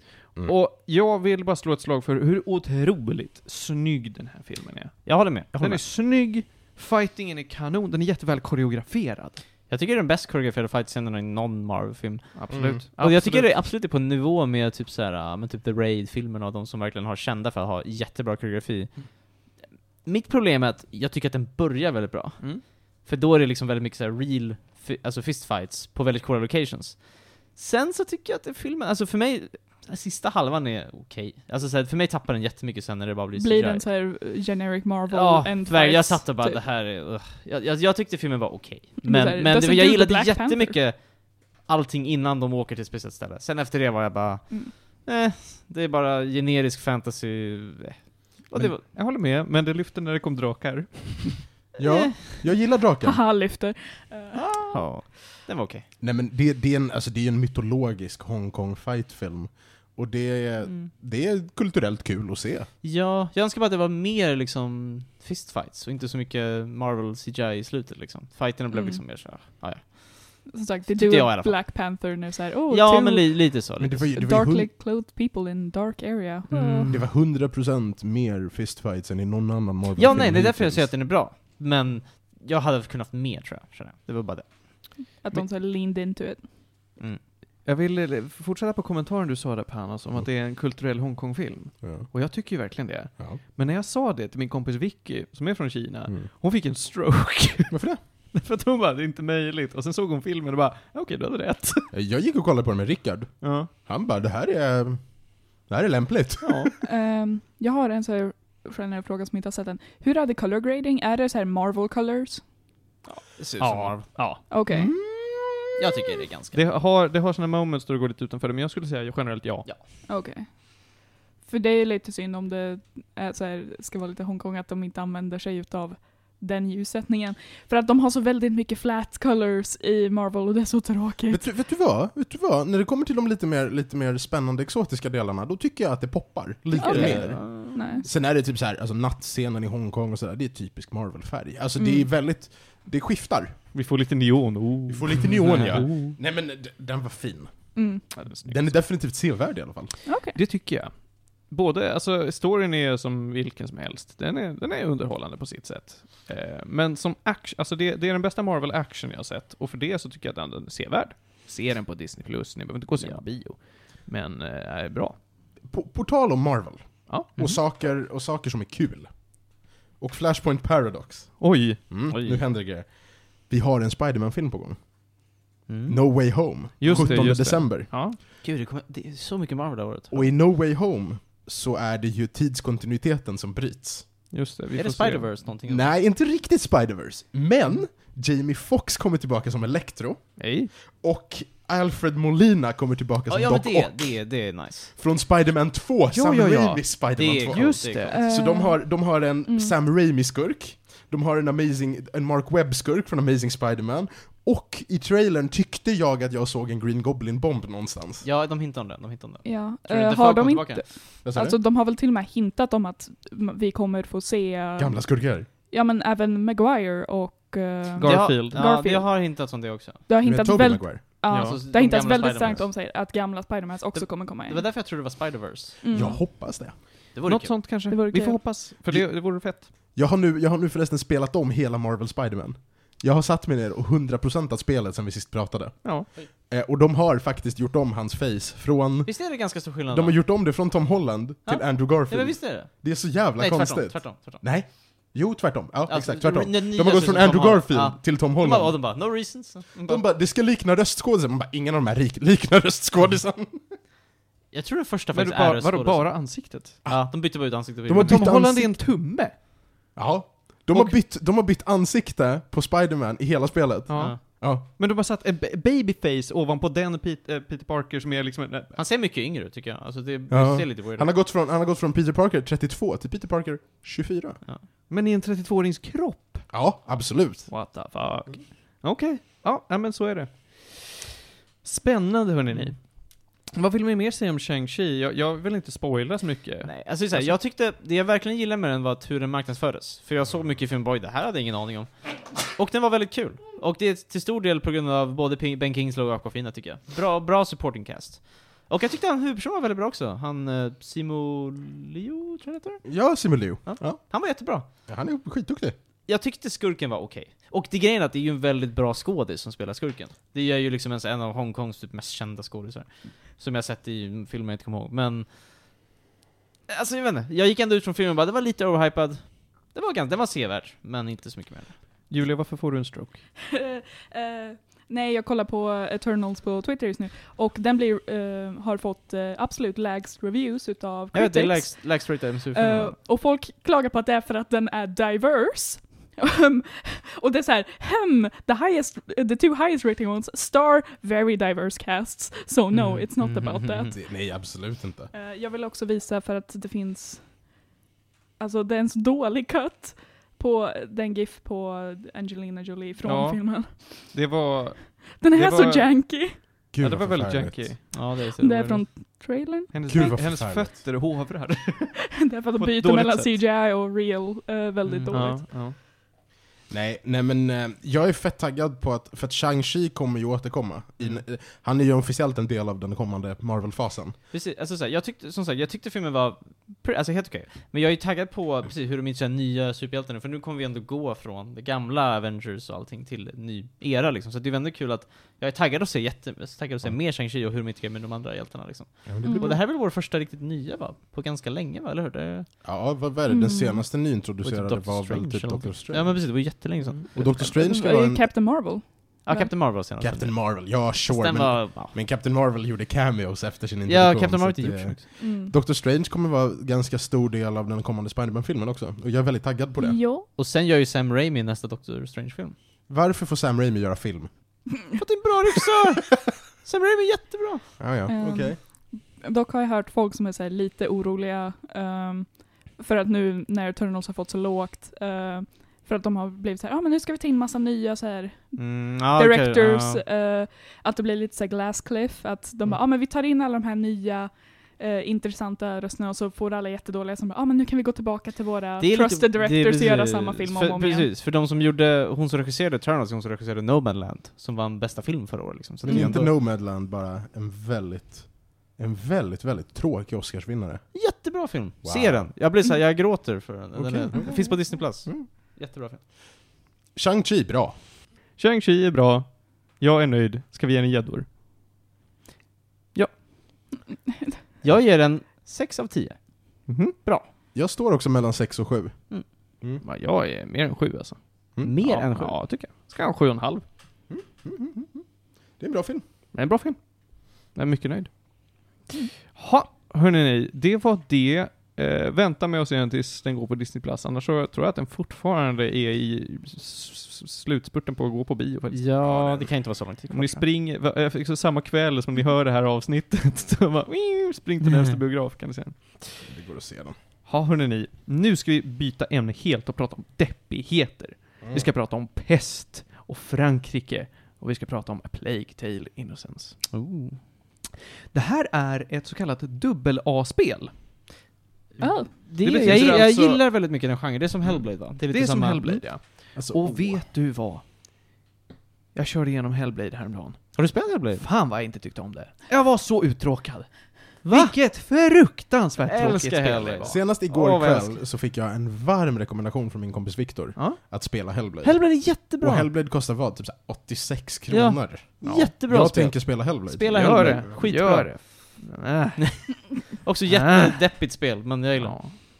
Mm. Och jag vill bara slå ett slag för hur otroligt snygg den här filmen är. Jag håller med. Jag, håller Den är med. snygg, fightingen är kanon, den är jättväl koreograferad. jag tycker det är den bäst koreograferade fight-scenen i någon Marvel-film. Absolut. Mm. Och jag tycker Absolut. det är absolut är på nivå med typ så här, äh, men typ The Raid-filmerna och de som verkligen har kända för att ha jättebra koreografi. Mm. Mitt problem är att jag tycker att den börjar väldigt bra. Mm. För då är det liksom väldigt mycket så här real, fi- alltså fistfights på väldigt coola locations. Sen så tycker jag att det- filmen, alltså för mig, sista halvan är okej. Alltså så här, för mig tappar den jättemycket sen när det bara blir Blir CGI. den så här eh, generic Marvel Ja, end tyvärr, jag fights, satt och bara typ. det här är, ugh. jag, jag, jag tyckte filmen var okej. Men Men, så här, men doesn't det, jag do the gillade Black jättemycket allting innan de åker till ett speciellt ställe. Sen efter det var jag bara, Mm. eh, det är bara generisk fantasy. eh. Och det Men- var, Jag håller med, men det lyfter när det kom drakar. Ja, jag gillar draken. Haha, lyfter. Eh, eh, ja, den var okej. Nej men det, det, är en, alltså, det är en mytologisk Hongkong fightfilm. Och det är, Mm. det är kulturellt kul att se. Ja, jag önskar bara att det var mer liksom fistfights och inte så mycket Marvel CGI i slutet liksom. Fighterna blev Mm. liksom mer såhär, ja, ja. Som sagt, they do Tyckte jag i alla a fall. Black Panther nu såhär, oh, ja two men li, lite så. Men det Lite. var ju, det var ju darkly hun- clothed people in dark area. Mm. det var 100% mer fistfights än i någon annan Marvel-film. Ja, nej, det är därför jag hittills. säger att den är bra. Men jag hade kunnat mer tror jag, känner jag. Det var bara det. Att de så här leaned into it. Jag vill eh, fortsätta på kommentaren du sa där Panos, om att det är en kulturell Hongkong-film. Ja. Och jag tycker ju verkligen det. Ja. Men när jag sa det till min kompis Vicky, som är från Kina, Mm. hon fick en stroke. Varför det? För att hon bara, det är inte möjligt. Och sen såg hon filmen och bara, "Ah, okej du hade rätt. Jag gick och kollade på den med Rickard. Ja. Han bara, det här är, det här är lämpligt. ja. Ehm, jag har en så här generell fråga som inte har sett den. Hur är det color grading? Är det så här Marvel colors? Det Typ ser ut som ja. ja. Okej. Mm. Mm. Jag tycker det är ganska... Det, har, det har sina moments då det går lite utanför det, men jag skulle säga generellt ja. Ja. Okej. För det är lite synd om det är så här, ska vara lite Hongkong att de inte använder sig utav den ljussättningen. För att de har så väldigt mycket flat colors i Marvel och det är så tråkigt. Vet du, vet, du vad? vet du vad? När det kommer till de lite mer, lite mer spännande exotiska delarna, då tycker jag att det poppar lite Okej. mer. Nej. Sen är det typ så här, alltså nattscenen i Hongkong och sådär, det är typisk Marvel-färg. Alltså det är Mm. väldigt, det skiftar. Vi får lite neon. Oh. Vi får lite neon ja. Oh. Nej men d- den var fin. Mm. Ja, den är snygg. Den är definitivt sevärd i alla fall. Okej. Det tycker jag. Både, alltså storyn är som vilken som helst. Den är, den är underhållande på sitt sätt. Eh, men som action, alltså det, det är den bästa Marvel action jag har sett. Och för det så tycker jag att den, den är sevärd. Se den på Disney+, Plus. ni behöver inte gå och se den på bio. Men, eh, är bra. På, på tal om Marvel, Ja. och, saker, och saker som är kul. Och Flashpoint Paradox. Oj! Mm, Oj. nu händer det grejer. Vi har en Spiderman-film på gång. Mm. No Way Home. Just det, 17 just det. december. Ja. Gud, det, kommer, det är så mycket Marvel det här året. Och i No Way Home så är det ju tidskontinuiteten som bryts. Just det, vi är får det se. Spider-Verse någonting? Nej, inte riktigt Spider-Verse. Men Jamie Foxx kommer tillbaka som Electro Nej. och Alfred Molina kommer tillbaka Ja, som ja men Doc det, Ock det, det är nice. från Spider-Man 2, Ja, Sam ja, ja. Raimis Spider-Man Det är 2. kul. Just det är det. klart. Eh, Så de har, de har en Mm. Sam Raimi-skurk, de har en, amazing, en Mark Webb-skurk från Amazing Spider-Man, och i trailern tyckte jag att jag såg en Green Goblin-bomb någonstans. Ja, de hintar om den, de hintar om den. Ja. Tror du Eh, inte har folk de kommer inte... tillbaka? Vad sa du? Alltså de har väl till och med hintat om att m- vi kommer få se... eh, Gamla skurkar. ja men även Maguire och... eh, Gar- Garfield. Det har, ja, Garfield. det har hintats om det också. det har Mm. Med hintat Tobey väldigt, Maguire. ja, Ja. det har De hintats gamla väldigt starkt Spider-Mans. om sig att gamla Spidermans också kommer komma Det in. var därför jag trodde det var Spider-Verse. Mm. Jag hoppas det. Det vore Något kul. sånt kanske? Det vore Vi får kul. hoppas, för det, det vore fett. Jag har, nu, jag har nu förresten spelat om hela Marvel Spider-Man. Jag har satt mig ner och 100%at spelet sen vi sist pratade. Ja. Eh, och de har faktiskt gjort om hans face från... Visst är det ganska stor skillnad? De har då? gjort om det från Tom Holland till Ja. Andrew ja, Garfield. men visst är det? Det är så jävla Nej, konstigt. tvärtom, tvärtom, tvärtom. Nej. Jo, tvärtom. Ja, Alltså, exakt. Tvärtom. den De nya har gått syster från som Andrew har- Garfield Ja. till Tom De bara, och Holland. de bara, no reasons. De bara, De bara, det ska likna röstskådisar. Man bara, ingen av de här rik, liknar röstskådisar. jag tror den första Men faktiskt är bara, vadå, röstskådis. bara ansiktet? Ja, de bytte bara ut ansiktet. De har Tom bytt Holland ansikte. är en tumme? Ja. De, Och- har bytt, de har bytt ansikte på Spider-Man i hela spelet. Ja. Ja. Ja. Men de har satt en ba- babyface ovanpå den Pete, eh, Peter Parker som är liksom en, Han ser mycket yngre ut tycker jag. Alltså det, Ja. det ser lite weird Han, ut. har gått från, han har gått från Peter Parker 32 till Peter Parker 24. Men i en 32-årings kropp? Ja, absolut. What the fuck? Okej. Ja, ja, men så är det. Spännande hörni ni. Vad vill man mer säga om Shang-Chi? Jag, jag vill inte spoila så mycket. Nej, alltså, det är så här, jag tyckte, det jag verkligen gillade med den var att hur den marknadsfördes. För jag såg mycket i Filmboy, det här hade jag ingen aning om. Och den var väldigt kul. Och det är till stor del på grund av både Ping- Ben Kingsley och Aquafina tycker jag. Bra, bra supporting cast. Och jag tyckte han huvudpersonen var väldigt bra också. Han, eh, Simo Leo, tror jag han heter. Ja, Simu Liu. Ja. Ja. Han var jättebra. Han är skitduktig. jag tyckte skurken var okej. Och det grejen är att det är ju en väldigt bra skådis som spelar skurken. Det är ju liksom en, en av Hongkongs typ mest kända skådisar. Som jag sett i filmer jag inte kommer ihåg, men... Alltså jag vet inte, jag gick ändå ut från filmen och bara, det var lite overhypad. Det var ganska, den var sevärd, men inte så mycket mer. Julia, varför får du en stroke? Eh, nej, jag kollar på Eternals på Twitter just nu. Och den blir, eh, har fått eh, absolut lägst reviews utav Jag vet, det är critics. Lax- Lax Straight Adams Eh, och folk klagar på att det är för att den är diverse. och det är så här, hem, the, highest, the two highest rating ones star very diverse casts. So no, Mm. it's not about that. Det- Nej, absolut inte. Eh, jag vill också visa för att det finns, alltså det är en så dålig cut på den GIF på Angelina Jolie från Ja. filmen. Det var... Den Det är var- så janky. Gud, ja, det var vad väldigt förfärligt. janky. Ja, det är så. Det är från trailern. Hennes, Gud, vad hennes förfärligt. fötter hovrar. Det är för att På de ett byter dåligt mellan sätt. CGI och real eh, väldigt Mm, dåligt. ja, ja. Nej, nej men eh, jag är fett taggad på att, för att Shang-Chi kommer ju återkomma. I, eh, han är ju officiellt en del av den kommande Marvel-fasen. Precis, alltså såhär, jag tyckte, som sagt, jag tyckte filmen var, pre- alltså helt okej. Men jag är ju taggad på precis hur de inte nya superhjältar nu, för nu kommer vi ändå gå från det gamla Avengers och allting till en ny era liksom. Så det är väl ändå kul att, jag är taggad att se jätte, alltså taggad att se mer Shang-Chi och hur de integrerar med de andra hjältarna liksom. Mm. blir Och det här är väl vår första riktigt nya va? På ganska länge va, eller hur? Det, Ja, vad vad är det? Mm. Den senaste nyintroducerade Och typ Doctor var väl Strange typ eller Doctor någonting. Strange. ja men precis, det var jättelänge sedan. Mm. Och Doctor Strange Alltså, ska Det var vara ju en... Captain Marvel. Ja, Captain Marvel var senast. Captain Marvel, ja Fast sure. Den Men, var, ja. men Captain Marvel gjorde cameos efter sin introduktion. ja, Captain Marvel så har inte att gjort det- så mycket. Mm. Doctor Strange kommer vara ganska stor del av den kommande Spider-Man-filmen också. Och jag är väldigt taggad på det. Ja. Och sen gör ju Sam Raimi nästa Doctor Strange-film. Varför får Sam Raimi göra film? Fått en bra regissör! Sam Raimi är jättebra! Ja, ja. Mm. Ehm, Dock har jag hört folk som är så här lite oroliga ehm, för att nu när Eternals har fått så lågt eh, för att de har blivit så här, ja ah, men nu ska vi ta in massa nya så här Mm, ja, okej, directors, ja. Mm. eh, att det blir lite så här glass cliff, att de bara, ja ah, men vi tar in alla de här nya eh, intressanta rösterna och så får alla jättedåliga som bara, ah, men nu kan vi gå tillbaka till våra Det är trusted lite- det är directors och göra precis. samma film om för, och om Precis, igen. för de som gjorde, hon som regisserade Eternals, hon som regisserade No Man Land, som vann bästa film förra året liksom. Så Men det är är Mm. inte ändå Nomadland bara en väldigt, en väldigt, väldigt tråkig Oscarsvinnare? jättebra film. Wow. Se den! Jag blir såhär, jag gråter för den. den Okej. är, den finns på Disney+. Plus. Mm. Jättebra film. Shang-Chi, bra. Shang-Chi är bra. Jag är nöjd. Ska vi ge den gäddor? Jag ger den 6 av 10. Mhm. Bra. Jag står också mellan 6 och 7. Ja, Jag är mer än sju alltså. Mm. Mer ja, än 7. Ja, tycker jag. Ska ha en sju och en halv. Det är en bra film. Men en bra film. Jag är mycket nöjd. Mm. Ha, hörni ni, det var det. Eh, vänta med att se den tills den går på Disney Plus, annars så tror jag att den fortfarande är i s- s- slutspurten på att gå på bio faktiskt. Ja, det kan inte vara så lång tid Om ni kvar. springer, va- eh, så samma kväll som ni hör det här avsnittet, så bara, "Wii", spring till nästa biograf kan ni se den. Det går att se den. Ja hörni ni, nu ska vi byta ämne helt och prata om deppigheter. Vi Mm. ska prata om pest och Frankrike och vi ska prata om A Plague Tale Innocence. Oh. Det här är ett så kallat dubbel-A-spel. Oh. Det, Det betyder jag, jag alltså- gillar väldigt mycket den genren, det är som Hellblade va? Det är, lite som samma- Hellblade ja. Alltså, Och vet du vad? Jag körde igenom Hellblade häromdagen. Har du spelat Hellblade? Fan vad jag inte tyckte om det. Jag var så uttråkad. Vilket fruktansvärt Jag tråkigt älskar spel det Hellblade. var. Senast igår Åh, vad jag kväll så fick jag en varm rekommendation från min kompis Viktor Ja. att spela Hellblade. Hellblade är jättebra! Och Hellblade kostar vad? Typ så här 86 kronor. Ja. Jättebra jag spel! tänker spela Hellblade. Spela Gör Hellblade. det. Skitbra. Gör det. Äh, Också jättedeppigt spel, men jag gillar det.